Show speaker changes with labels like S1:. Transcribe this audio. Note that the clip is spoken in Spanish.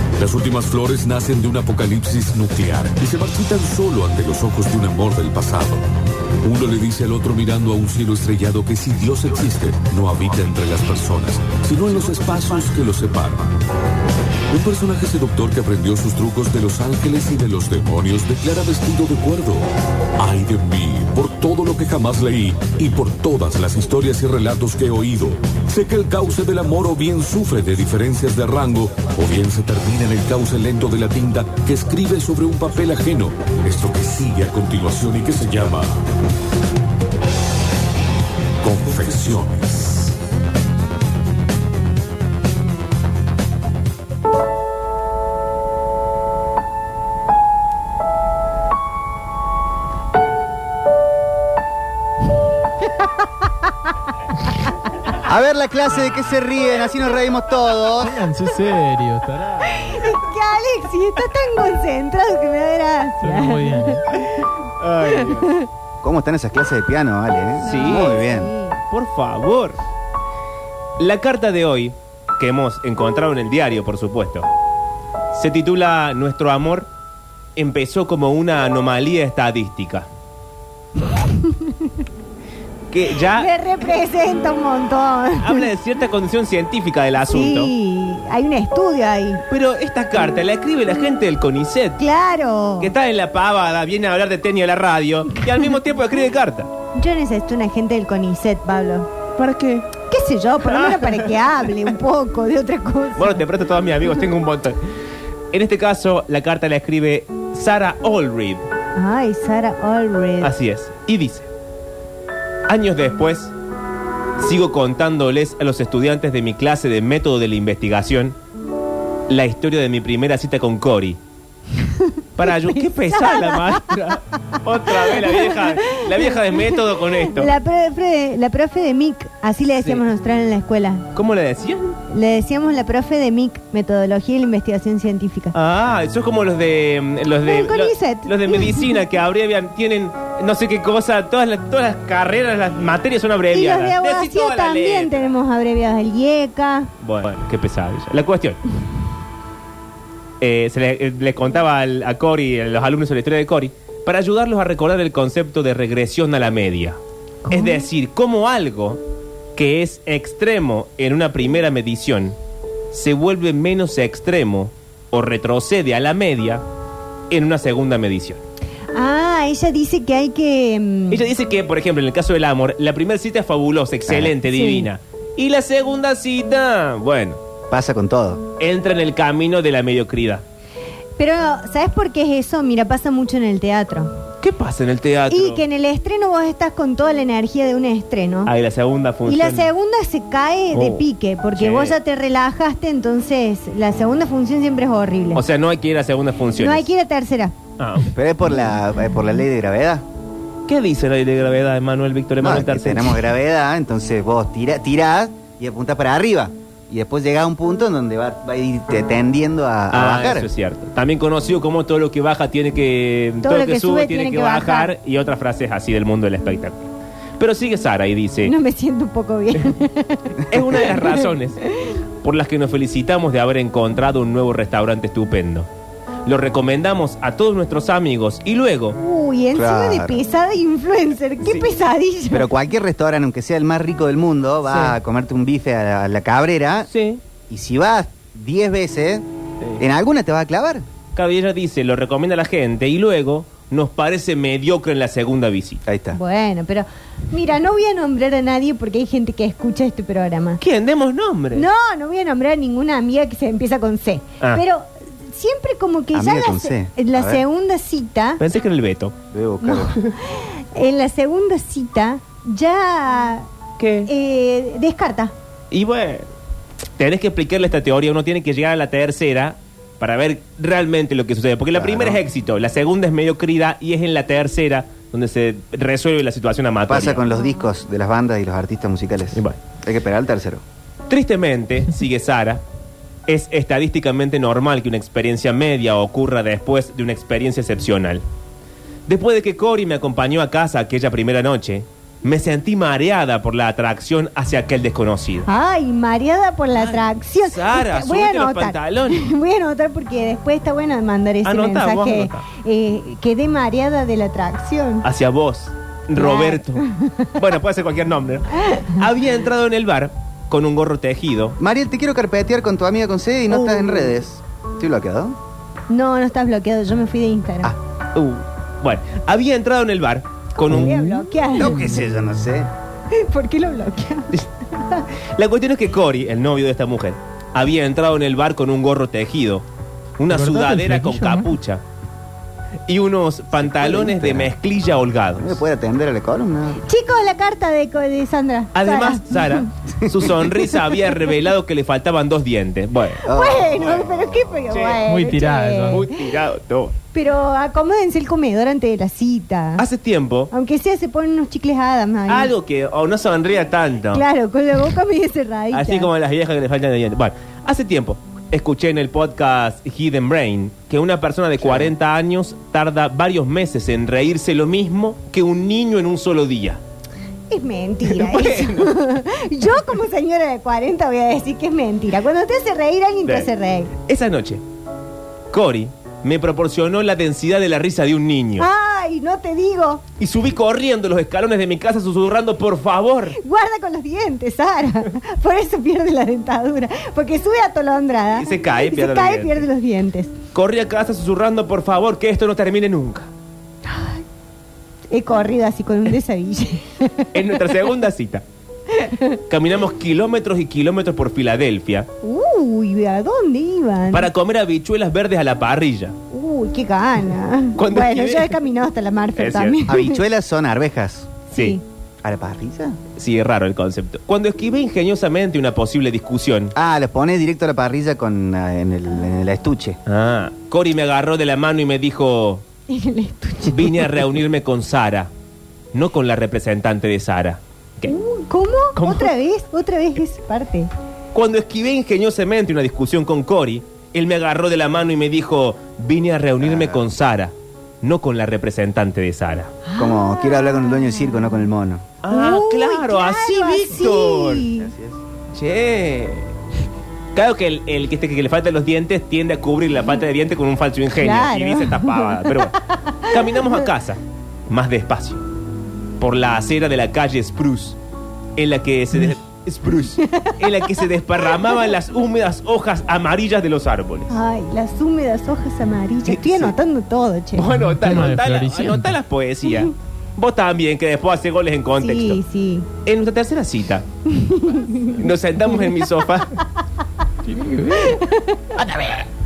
S1: Las últimas flores nacen de un apocalipsis nuclear y se marchitan solo ante los ojos de un amor del pasado. Uno le dice al otro mirando a un cielo estrellado que si Dios existe, no habita entre las personas, sino en los espacios que los separan. Un personaje seductor que aprendió sus trucos de los ángeles y de los demonios declara vestido de cuerdo. Ay de mí, por todo lo que jamás leí y por todas las historias y relatos que he oído. Sé que el cauce del amor o bien sufre de diferencias de rango o bien se termina en el cauce lento de la tinta que escribe sobre un papel ajeno. Esto que sigue a continuación y que se llama... Confesiones.
S2: A ver la clase de qué se ríen, así nos reímos todos.
S3: Pónganse serio, tarado.
S4: Es que Alex, si está tan concentrado que me da
S3: Está
S4: gracia.
S3: muy bien.
S2: ¿Cómo están esas clases de piano, Ale? eh?
S5: Sí.
S2: Muy bien.
S5: Por favor. La carta de hoy, que hemos encontrado en el diario, por supuesto, se titula Nuestro amor empezó como una anomalía estadística. que ya
S4: Me representa un montón.
S5: habla de cierta condición científica del asunto.
S4: Sí, hay un estudio ahí.
S5: Pero esta carta la escribe la gente del CONICET,
S4: Claro.
S5: que está en la pavada, viene a hablar de tenis a la radio y al mismo tiempo escribe carta.
S4: Yo necesito un agente del CONICET, Pablo. ¿Para qué? ¿Qué sé yo? Por lo menos para que hable un poco de otra cosa.
S5: Ah. Bueno, te presto a todos mis amigos, tengo un montón. En este caso, la carta la escribe Sara Allred.
S4: Ay, Sara Allred.
S5: Así es. Y dice, años después, sigo contándoles a los estudiantes de mi clase de método de la investigación la historia de mi primera cita con Cory. Para ayudar... ¡Qué pesada la maestra! Otra vez la vieja, la vieja de método con esto.
S4: La profe, la profe de MIC, así le decíamos
S5: Sí.
S4: nosotros en la escuela.
S5: ¿Cómo la decían?
S4: Le decíamos la profe de MIC, Metodología y la Investigación Científica.
S5: Ah, eso es como los de mm, los de
S4: Del CONICET.
S5: los, los de medicina que abrevian, tienen no sé qué cosa, todas las todas las carreras, las materias son
S4: y los de
S5: abreviadas. Decí
S4: abogacía
S5: toda la
S4: también
S5: letra.
S4: tenemos abreviados el IECA.
S5: Bueno, qué pesadilla. La cuestión. Eh, se le, eh, le contaba al- a Cory, a los alumnos, la historia de Cory, para ayudarlos a recordar el concepto de regresión a la media.
S4: Oh.
S5: Es decir, cómo algo que es extremo en una primera medición se vuelve menos extremo o retrocede a la media en una segunda medición.
S4: Ah, ella dice que hay que... mm,
S5: Ella dice que, por ejemplo, en el caso del amor, la primera cita es fabulosa, excelente,
S4: Sí.
S5: divina. Y la segunda cita, bueno,
S2: Pasa con todo.
S5: entra en el camino de la mediocridad.
S4: Pero, ¿sabes por qué es eso? Mira, pasa mucho en el teatro.
S5: ¿Qué pasa en el teatro?
S4: Y que en el estreno vos estás con toda la energía de un estreno.
S5: Ah, y la segunda
S4: Y
S5: función.
S4: la segunda se cae de
S5: Oh.
S4: pique, porque
S5: Sí.
S4: vos ya te relajaste, entonces la segunda función siempre es horrible.
S5: O sea, no hay que ir a segunda función.
S4: no hay que ir a tercera.
S5: Ah.
S2: ¿Pero es por la, es por la ley de gravedad?
S5: ¿Qué dice la ley de gravedad de Manuel Víctor
S2: No,
S5: Emanuel
S2: es que
S5: Tarcena?
S2: tenemos gravedad, entonces vos tira, tirás y apuntás para arriba. Y después llegás a un punto en donde va, va a ir te- tendiendo a, a
S5: Ah,
S2: bajar.
S5: eso es cierto. También conocido como todo lo que baja tiene que.
S4: Todo lo que sube tiene que bajar.
S5: Y otras frases así del mundo del espectáculo. Pero sigue Sara y dice:
S4: No me siento un poco bien.
S5: Es una de las razones por las que nos felicitamos de haber encontrado un nuevo restaurante estupendo. Lo recomendamos a todos nuestros amigos y luego
S4: Uy, encima de
S2: Claro.
S4: pesada influencer. Qué
S5: Sí.
S4: pesadilla.
S2: Pero cualquier restaurante, aunque sea el más rico del mundo, va
S5: Sí.
S2: a comerte un bife a la, a la cabrera.
S5: Sí.
S2: Y si vas 10 veces,
S5: Sí.
S2: en alguna te va a clavar.
S5: Caballero dice, lo recomienda a la gente y luego nos parece mediocre en la segunda visita.
S2: Ahí está.
S4: Bueno, pero mira, no voy a nombrar a nadie porque hay gente que escucha este programa.
S5: ¿Quién? Demos nombre.
S4: No, no voy a nombrar a ninguna amiga que se empieza con C.
S5: Ah.
S4: Pero siempre como que
S2: Amiga
S4: ya en
S2: con
S4: la, se-
S2: C.
S4: en la
S2: A ver.
S4: segunda cita,
S5: Pensé que era el Beto.
S2: Lo voy a buscar.
S4: en la segunda cita ya
S5: ¿Qué?
S4: eh, descarta.
S5: Y bueno, tenés que explicarle esta teoría. Uno tiene que llegar a la tercera para ver realmente lo que sucede. Porque la
S2: Claro.
S5: primera es éxito, la segunda es mediocridad y es en la tercera donde se resuelve la situación amatoria.
S2: Pasa con los discos de las bandas y los artistas musicales.
S5: Y bueno.
S2: Hay que esperar al tercero.
S5: Tristemente, sigue Sara, es estadísticamente normal que una experiencia media ocurra después de una experiencia excepcional. Después de que Cory me acompañó a casa aquella primera noche, Me sentí mareada por la atracción hacia aquel desconocido.
S4: Ay, mareada por la atracción.
S5: Sara,
S4: Esta- voy a
S5: subite los
S4: anotar.
S5: pantalones.
S4: voy a anotar porque después está bueno mandar ese
S5: Anotá, vos
S4: mensaje.
S5: anotá.
S4: Eh, quedé mareada de la atracción.
S2: Ah.
S5: hacia vos, Roberto. Bueno, puede ser cualquier nombre. Había entrado en el bar con un gorro tejido.
S2: Mariel, te quiero carpetear con tu amiga con C y no estás
S4: Oh.
S2: en redes. ¿Estoy bloqueado?
S4: No, no estás bloqueado. Yo me fui de Instagram.
S2: Ah.
S5: Uh, bueno, había entrado en el bar con
S4: Voy
S2: Mm.
S4: a
S5: un...
S4: bloquear.
S2: No, qué sé, yo no sé.
S4: ¿Por qué lo bloquearon?
S5: La cuestión es que Cory, el novio de esta mujer, había entrado en el bar con un gorro tejido, una
S3: Cortate el
S5: sudadera con
S3: flequillo, ¿no?
S5: capucha y unos pantalones de mezclilla
S2: ¿No me
S5: holgados.
S2: puede atender a la columna?
S4: Chicos, la carta de, co- de Sandra.
S5: Además,
S4: Sara.
S5: Sara, su sonrisa había revelado que le faltaban dos dientes. Bueno,
S2: Oh,
S4: Bueno, pero qué pero
S5: Che,
S4: bueno,
S3: muy tirada
S4: che.
S3: eso, muy
S5: tirado todo.
S4: Pero acomódense el comedor antes de la cita.
S5: Hace tiempo,
S4: Aunque sea, se ponen unos chicles Adams ahí.
S5: algo que oh, no sonría tanto.
S4: Claro, con la boca medio cerradita.
S5: Así como las viejas que le faltan de dientes. Bueno, hace tiempo escuché en el podcast Hidden Brain que una persona de 40 años tarda varios meses en reírse lo mismo que un niño en un solo día.
S4: Es mentira eso. Yo como señora de 40 voy a decir que es mentira. Cuando te hace reír, alguien te
S5: Bien.
S4: hace reír.
S5: Esa noche, Cory me proporcionó la densidad de la risa de un niño.
S4: Ah. Ay, no te digo.
S5: Y subí corriendo los escalones de mi casa susurrando, por favor.
S4: Guarda con los dientes, Sara. Por eso pierde la dentadura. Porque sube a tolondrada.
S5: Y se cae,
S4: se
S5: pierde los
S4: cae,
S5: dientes.
S4: pierde los dientes.
S5: Corrí a casa susurrando, por favor, que esto no termine nunca.
S4: He corrido así con un desaville.
S5: En nuestra segunda cita. Caminamos kilómetros y kilómetros por Filadelfia
S4: Uy, ¿a dónde iban?
S5: para comer habichuelas verdes a la parrilla.
S4: Uy, qué gana.
S5: Cuando
S4: bueno,
S5: esquivé-
S4: yo he caminado hasta la Marfa
S5: Es
S4: también.
S2: Oh. Habichuelas son arvejas.
S5: Sí.
S2: ¿A la parrilla?
S5: Sí, es raro el concepto. Cuando esquivé ingeniosamente una posible discusión,
S2: Ah, los pones directo a la parrilla con, ah, en, el, en el estuche.
S5: ah, Cory me agarró de la mano y me dijo,
S4: En el estuche.
S5: vine a reunirme con Sara, no con la representante de Sara. ¿Qué?
S4: Uy, ¿Cómo?
S5: ¿Cómo?
S4: Otra vez, otra vez es parte.
S5: Cuando esquivé ingeniosamente una discusión con Cory, él me agarró de la mano y me dijo, vine a reunirme con Sara, no con la representante de Sara.
S2: Como
S4: Ah.
S2: quiero hablar con el dueño del circo, no con el mono.
S5: Ah,
S4: Uy,
S5: claro, así, Víctor.
S2: Así es.
S5: Che. Claro que el, el que, este que le faltan los dientes tiende a cubrir la falta de diente con un falso ingenio.
S4: Claro.
S5: Y dice tapada. Pero bueno. Caminamos a casa, más despacio, por la acera de la calle Spruce, en la que se des- Spruce, en la que se desparramaban las húmedas hojas amarillas de los árboles.
S4: Ay, las húmedas hojas amarillas.
S5: Sí,
S4: Estoy
S5: sí.
S4: anotando todo, che.
S5: Bueno, anotá,
S3: Tema de
S5: anotá la-
S3: Floricienta.
S5: anotá las poesías. Vos también, que después hace goles en contexto.
S4: sí, sí.
S5: En nuestra tercera cita, nos sentamos en mi sofá. Otra vez.